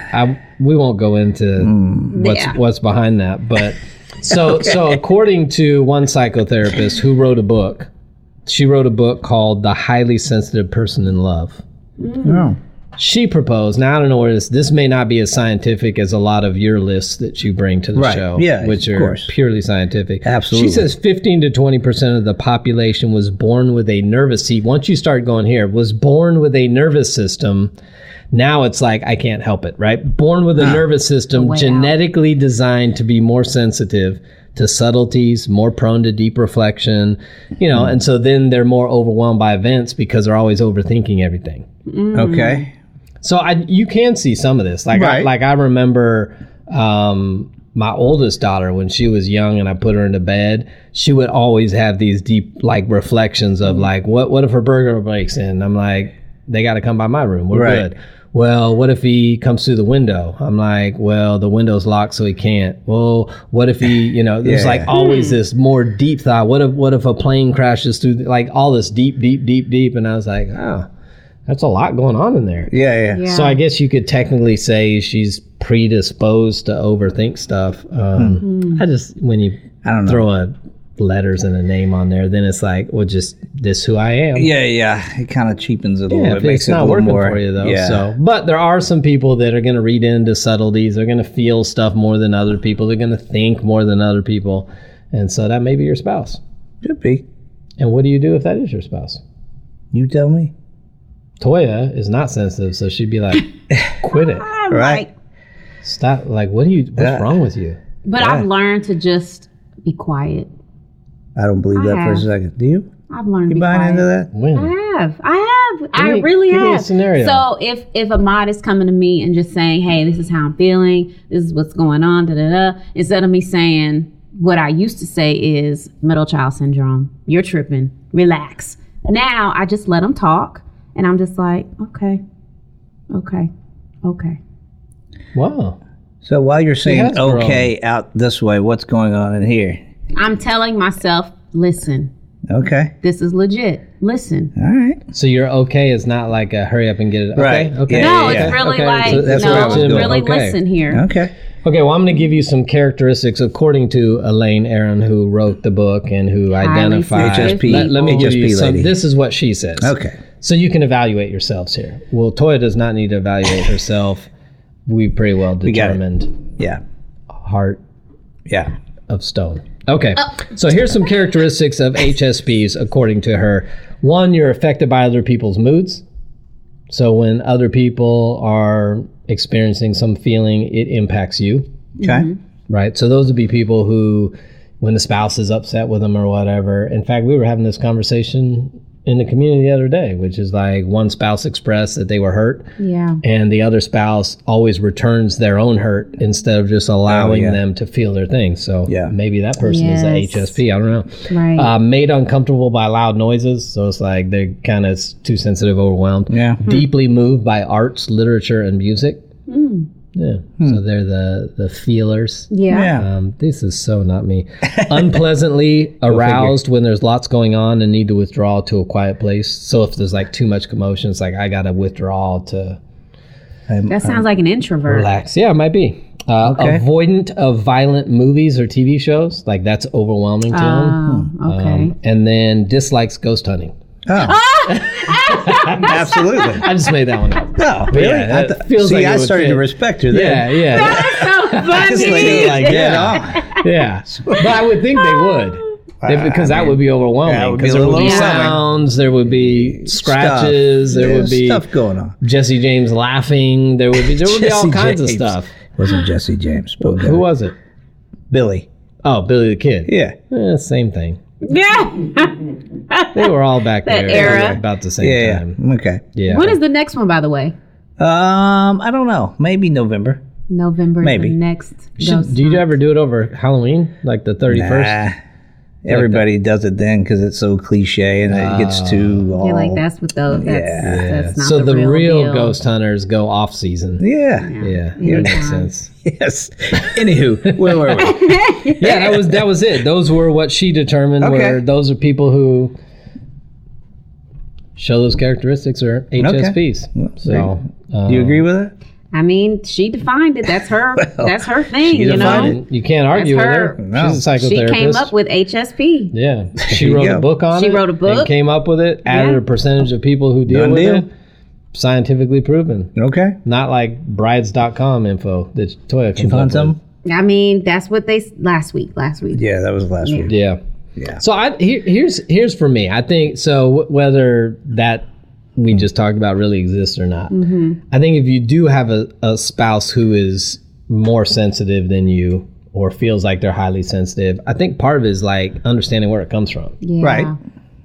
I, we won't go into Mm. what's Yeah. what's behind that, but so so according to one psychotherapist who wrote a book, Mm. she wrote a book called "The Highly Sensitive Person in Love." no. She proposed. Now I don't know where this. This may not be as scientific as a lot of your lists that you bring to the Right. show, Yeah, which of are course. purely scientific. Absolutely. She says 15 to 20 percent of the population was born with a nervous. See, once you start going here, was born with a nervous system. Now it's like I can't help it, right? Born with a nervous system way out. genetically designed to be more sensitive to subtleties, more prone to deep reflection, you know, and so then they're more overwhelmed by events because they're always overthinking everything. Okay. So I you can see some of this. Like I, Right. like I remember um, my oldest daughter when she was young and I put her into bed, she would always have these deep like reflections Mm-hmm. of like what what if her burger breaks in? I'm like they got to come by my room. We're Right. good. Well, what if he comes through the window? I'm like, well, the window's locked, so he can't. Well, what if he, you know, there's Yeah. like always this more deep thought. What if, what if a plane crashes through, the, like all this deep, deep, deep, deep? And I was like, oh, that's a lot going on in there. Yeah, yeah. Yeah. So I guess you could technically say she's predisposed to overthink stuff. Um, I just when you Hmm. I don't know. throw a letters and a name on there, then it's like, well, just this who I am. Yeah, yeah. It kind of cheapens it a Yeah, little if bit. Makes it's it a not little working more. for you though. yeah. So, but there are some people that are going to read into subtleties. They're going to feel stuff more than other people. They're going to think more than other people, and so that may be your spouse. Could be. And what do you do if that is your spouse? You tell me. Toya is not sensitive, so she'd be like, "Quit it, I'm Right. like, stop! Like, what do you? What's Yeah. wrong with you?" but I've learned to just be quiet. I don't believe that for a have. second. Do you? I've learned to You be buying quiet. into that? When? I have. I have. I me- really give me a have. scenario. So if if Ahmad is coming to me and just saying, "Hey, this is how I'm feeling. This is what's going on," da da da, instead of me saying what I used to say is middle child syndrome. You're tripping. Relax. Now I just let him talk, and I'm just like, okay, okay, okay. Wow. So while you're has saying grown. okay out this way, what's going on in here? I'm telling myself, listen, Okay. this is legit. Listen. All right. So your okay is not like a hurry up and get it. Okay. Right. Okay. Yeah, No, yeah, yeah. it's really Okay, like so that's where I no, was going. really Okay. listen here. Okay. Okay. Well, I'm going to give you some characteristics according to Elaine Aaron, who wrote the book and who identified. sensitive Let, let me give you HSP some. lady. This is what she says. Okay. So you can evaluate yourselves here. Well, Toya does not need to evaluate herself. We pretty well got it. determined Yeah. heart Yeah. of stone. Okay. So here's some characteristics of HSPs according to her. One, you're affected by other people's moods. So when other people are experiencing some feeling, it impacts you, Okay. right? So those would be people who when the spouse is upset with them or whatever. In fact, we were having this conversation in the community the other day, which is like one spouse expressed that they were hurt Yeah. and the other spouse always returns their own hurt instead of just allowing Oh, yeah. them to feel their thing. So Yeah. maybe that person Yes. is a HSP. I don't know. Right. Uh, made uncomfortable by loud noises. So it's like they're kind of too sensitive, overwhelmed. Yeah. Hmm. Deeply moved by arts, literature, and music. Yeah. Hmm. So they're the, the feelers. Hmm. yeah. Yeah. Um, this is so not me. Unpleasantly aroused when there's lots going on and need to withdraw to a quiet place. So if there's like too much commotion, it's like I gotta withdraw to Um, That sounds like an introvert. Relax. Yeah, it might be. Uh, Okay. Avoidant of violent movies or TV shows. Like, that's overwhelming to him. Oh, okay. Um, and then dislikes ghost hunting. Oh, absolutely. I just made that one up. No, really. Yeah, I that th- feels see, like it I would started fit. to respect her Yeah, there. yeah. so Just like, funny. you're like, Yeah. yeah. yeah. But I would think they would. They- because that would be Ah, that overwhelming. would be Because a there would little be overwhelming. sounds, there would be scratches, there would There's be stuff going on. Jesse James laughing, there would be there would be all Jesse kinds James. of stuff. Wasn't Jesse James? But Who was it? Billy? Oh, Billy the Kid. Yeah. Eh, same thing. Yeah. They were all back That there era. about the same Yeah. time. yeah. Okay. Yeah. What is the next one, by the way? Um, I don't know. Maybe November. November. is Maybe. The next. Should, ghost do you hunt. ever do it over Halloween, like the thirty first? Nah. Everybody does it then because it's so cliche and it gets too Ah. all. You're like that's with those. That's, Yeah. that's not so the, real, deal. ghost hunters go off season. Yeah. Yeah, Yeah. that makes sense. Yes. Anywho, where were we? Yeah, that was that was it. Those were what she determined Okay. were those are people who show those characteristics or HSPs. So um, Do you agree with it? I mean, she defined it. That's her. that's her thing. You defined know, You can't argue with her. her. No. She's a psychotherapist. she came up with HSP. Yeah, she you wrote a go. book on She it. wrote a and book. came up with it. Added Yeah. a percentage of people who deal Done with deal. it. scientifically proven. Okay. Not like brides.com info that Toya You can found some? I mean, that's what they s- last week. Last week. Yeah, that was last week. Yeah. Yeah. So I here, here's here's for me. I think so w- whether that we just talked about really exists or not. I think if you do have a, a spouse who is more sensitive than you or feels like they're highly sensitive, I think part of it is like understanding where it comes from. Yeah. Right.